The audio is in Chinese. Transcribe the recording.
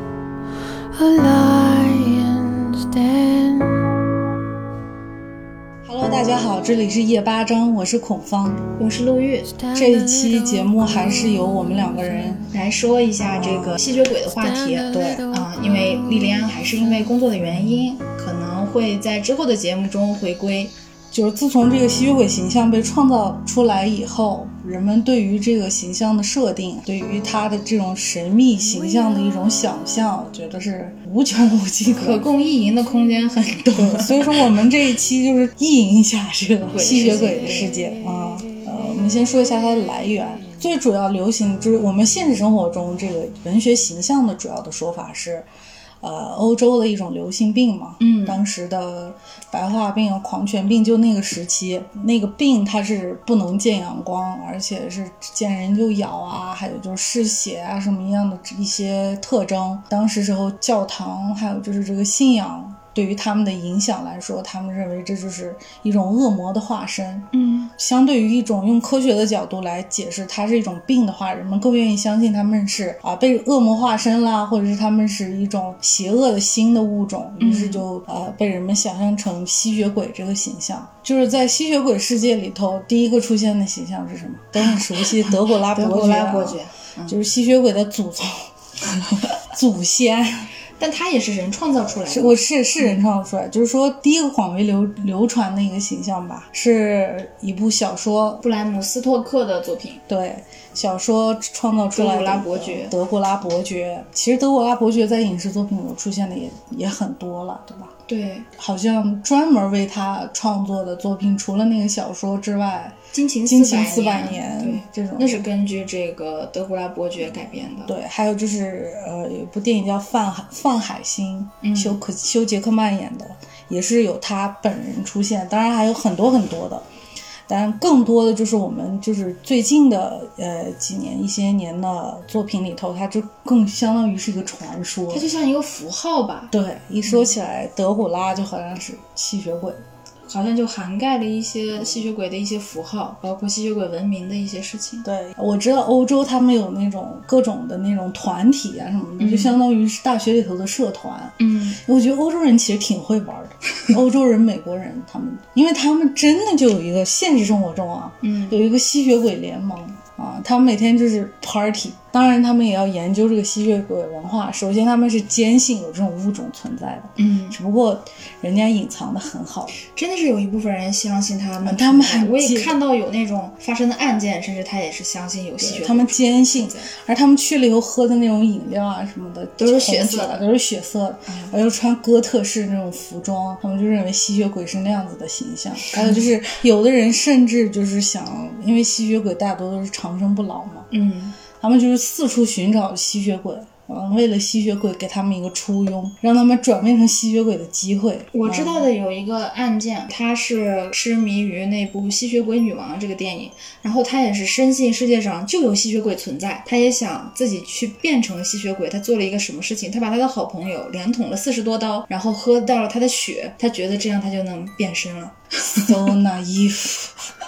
a lion's den. Hello，大家好，这里是夜八章，我是孔芳。我是陆玉，这一期节目还是由我们两个人，来说一下这个吸血鬼的话题。对啊、因为莉莉安还是因为工作的原因，可能会在之后的节目中回归。就是自从这个吸血鬼形象被创造出来以后，人们对于这个形象的设定，对于他的这种神秘形象的一种想象，我觉得是无穷无尽可的。供意淫的空间很多，所以说，我们这一期就是意淫一下这个世吸界血鬼的世界啊。呃，我们先说一下它的来源。最主要流行就是我们现实生活中这个文学形象的主要的说法是，呃，欧洲的一种流行病嘛。嗯当时的白化病、狂犬病，就那个时期，那个病它是不能见阳光，而且是见人就咬啊，还有就是嗜血啊什么样的一些特征。当时时候教堂还有就是这个信仰。对于他们的影响来说，他们认为这就是一种恶魔的化身。嗯，相对于一种用科学的角度来解释它是一种病的话，人们更愿意相信他们是啊被恶魔化身啦，或者是他们是一种邪恶的新的物种，于是就嗯呃被人们想象成吸血鬼这个形象。就是在吸血鬼世界里头，第一个出现的形象是什 么？都很熟悉，德古拉伯德爵、古拉伯爵，，嗯就是吸血鬼的祖宗、 祖先。但他也是人创造出来是的。我是是人创造出来，就是说第一个广为流流传的一个形象吧，是一部小说，布莱姆斯托克的作品，对小说创造出来的德古拉伯爵德古拉伯爵，其实德古拉伯爵在影视作品里头出现的也也很多了，对吧？对，好像专门为他创作的作品，除了那个小说之外，金琴《四金百情四百年，年》这种对，那是根据这个德古拉伯爵改编的。对，还有就是呃，有一部电影叫《范海范海辛》，嗯修克修杰克曼演的，也是有他本人出现，当然还有很多很多的。但更多的就是我们就是最近的呃几年一些年的作品里头，它就更相当于是一个传说它。就像一个符号吧，对，一说起来，德古拉就好像是吸血鬼。好像就涵盖了一些吸血鬼的一些符号，包括吸血鬼文明的一些事情。对，我知道欧洲他们有那种各种的那种团体啊什么的，就相当于是大学里头的社团。嗯，我觉得欧洲人其实挺会玩的，欧洲人、美国人他们，因为他们真的就有一个现实生活中啊，嗯有一个吸血鬼联盟啊，他们每天就是 party，当然他们也要研究这个吸血鬼文化。首先他们是坚信有这种物种存在的，嗯，只不过人家隐藏的很好。真的是有一部分人相信他们，嗯他们很我记也得看到有那种发生的案件，甚至他也是相信有吸血鬼，他们坚信，而他们去了以后喝的那种饮料啊什么的，都是血色的红酒啊都是血色的，嗯然后穿哥特式那种服装，他们就认为吸血鬼是那样子的形象。还有就是，有的人甚至就是想，因为吸血鬼大多都是长生不老嘛，嗯，他们就是四处寻找吸血鬼。嗯，为了吸血鬼给他们一个出庸，让他们转变成吸血鬼的机会。我知道的有一个案件，他是痴迷于那部《吸血鬼女王》这个电影，然后他也是深信世界上就有吸血鬼存在，他也想自己去变成吸血鬼。他做了一个什么事情？他把他的好朋友连捅了四十多刀，然后喝到了他的血，他觉得这样他就能变身了。嗯 So naive，